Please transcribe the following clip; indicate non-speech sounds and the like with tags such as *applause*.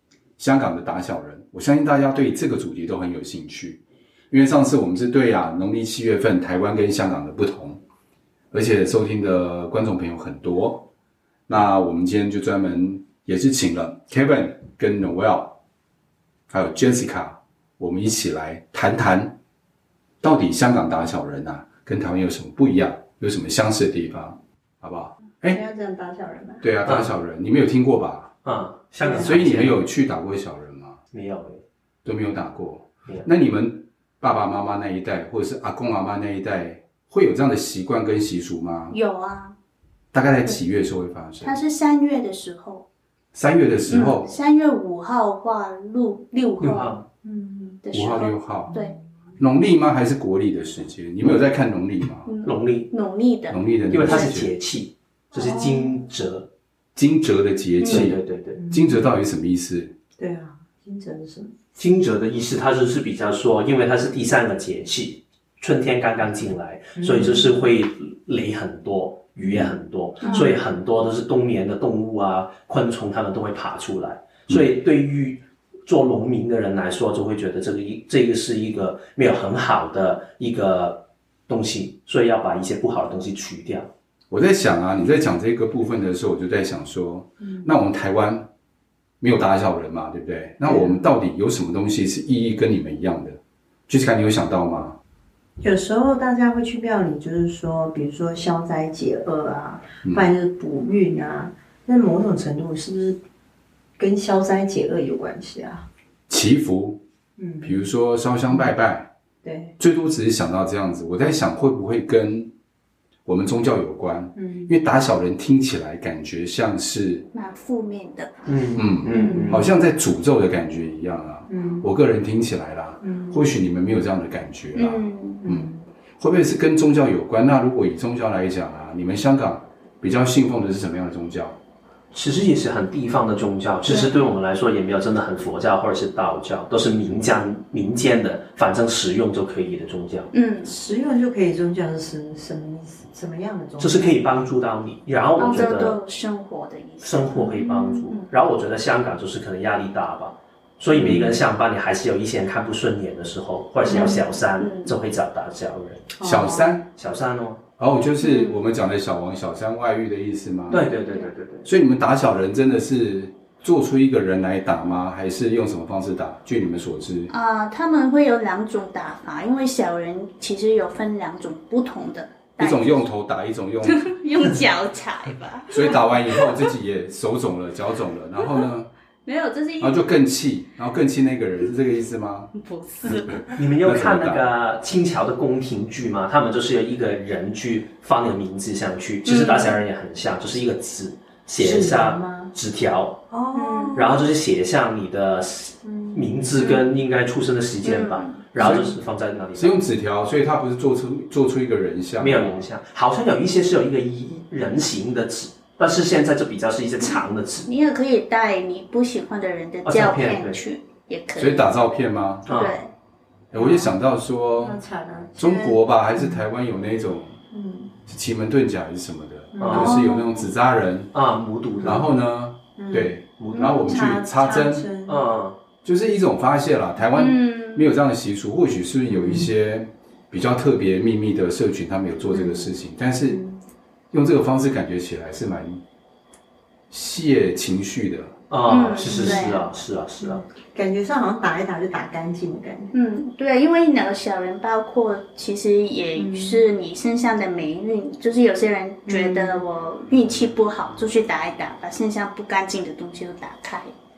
香港的打小人，我相信大家对这个主题都很有兴趣，因为上次我们是对啊农历七月份台湾跟香港的不同，而且收听的观众朋友很多。那我们今天就专门也是请了 Kevin 跟 Noel，还有 Jessica，我们一起来谈谈到底香港打小人啊跟台湾有什么不一样，有什么相似的地方，好不好？哎不要这样打小人嘛。对啊，打小人，你们有听过吧？嗯，香港，所以你们有去打过小人吗？没有？都没有打过没有。那你们爸爸妈妈那一代，或者是阿公阿妈那一代，会有这样的习惯跟习俗吗？有啊，大概在几月的时候会发生它？是三月的时候，三月的时候，嗯嗯三月五号或六六六号，号嗯的五时号、六候，号，对，农历吗？还是国历的时间？你们有在看农历吗？嗯农历，农历的，农历的那个因为它是时间节气，就是惊蛰。惊蛰的节对气。对对对，惊蛰到底什么意思？对啊，金城是什么？惊蛰的意思，它就是比较说，因为它是第三个节气，春天刚刚进来，所以就是会雷很多，雨也很多，嗯所以很多都是冬眠的动物啊、昆虫，它们都会爬出来。所以对于做农民的人来说，就会觉得这个一这个是一个没有很好的一个东西，所以要把一些不好的东西除掉。我在想啊，你在讲这个部分的时候，我就在想说，那我们台湾没有打小人嘛，对不对？那我们到底有什么东西是意义跟你们一样的？Jessica，你有想到吗？有时候大家会去庙里，就是说，比如说消灾解厄啊，嗯不然就是补运啊。那某种程度是不是跟消灾解厄有关系啊？祈福，嗯，比如说烧香拜拜，对，最多只是想到这样子。我在想会不会跟我们宗教有关？嗯因为打小人听起来感觉像是蛮负面的，嗯嗯嗯好像在诅咒的感觉一样啊。嗯我个人听起来啦，嗯或许你们没有这样的感觉啦。嗯，嗯会不会是跟宗教有关？那如果以宗教来讲啊，你们香港比较信奉的是什么样的宗教？其实也是很地方的宗教，其实对我们来说也没有真的很佛教或者是道教，都是民间民间的，反正实用就可以的宗教，嗯，实用就可以宗教是什什么意思？什么样的宗教？就是可以帮助到你。然后我澳觉洲都得有生活的意思，生活可以帮助嗯，然后我觉得香港就是可能压力大吧，所以每一个人上班你还是有一些人看不顺眼的时候，或者是有小三嗯就会找打小人，哦小三，小三哦，哦，就是我们讲的小王、小三外遇的意思吗？嗯对。对对对对对，所以你们打小人真的是做出一个人来打吗？还是用什么方式打？据你们所知，啊、他们会有两种打法，因为小人其实有分两种不同的打一法，种用头打，一种用， *laughs* *laughs* 用脚踩吧，所以打完以后自己也手肿了、脚肿了，然后呢，没有，这是一然后就更气，然后更气那个人，是这个意思吗？不是，你们有那怎么看那个清朝的宫廷剧吗？他们就是有一个人去放那个名字上去，其实打小人也很像，就是一个纸写纸条吗上纸条，哦，然后就是写上你的名字跟应该出生的时间嗯吧，然后就是放在那里，是用纸条，所以他不是做出做出一个人像，没有影像。好像有一些是有一个一人形的纸，但是现在就比较是一些长的纸。你也可以带你不喜欢的人的哦照照片片对去，也可所以以，打照片吗？嗯对。哎我也想到说，那惨啊！中国吧，还是台湾有那种嗯是奇门遁甲还是什么的，哦就是有那种纸扎人，啊，无毒的，然后呢，嗯对，无毒然，后我们去插针，嗯，就是一种发泄啦。台湾嗯没有这样的习俗，或许是有一些比较特别秘密的社群，他们有做这个事情，但是用这个方式感觉起来是蛮泄情绪的。啊，嗯是是是啊，是啊是啊，感觉上好像打一打就打干净的感觉。嗯，对，因为两小人包括其实嗯也是你身上的霉运，就是有些人觉得嗯我运气不好，就去打一打，把身上不干净的东西都打开。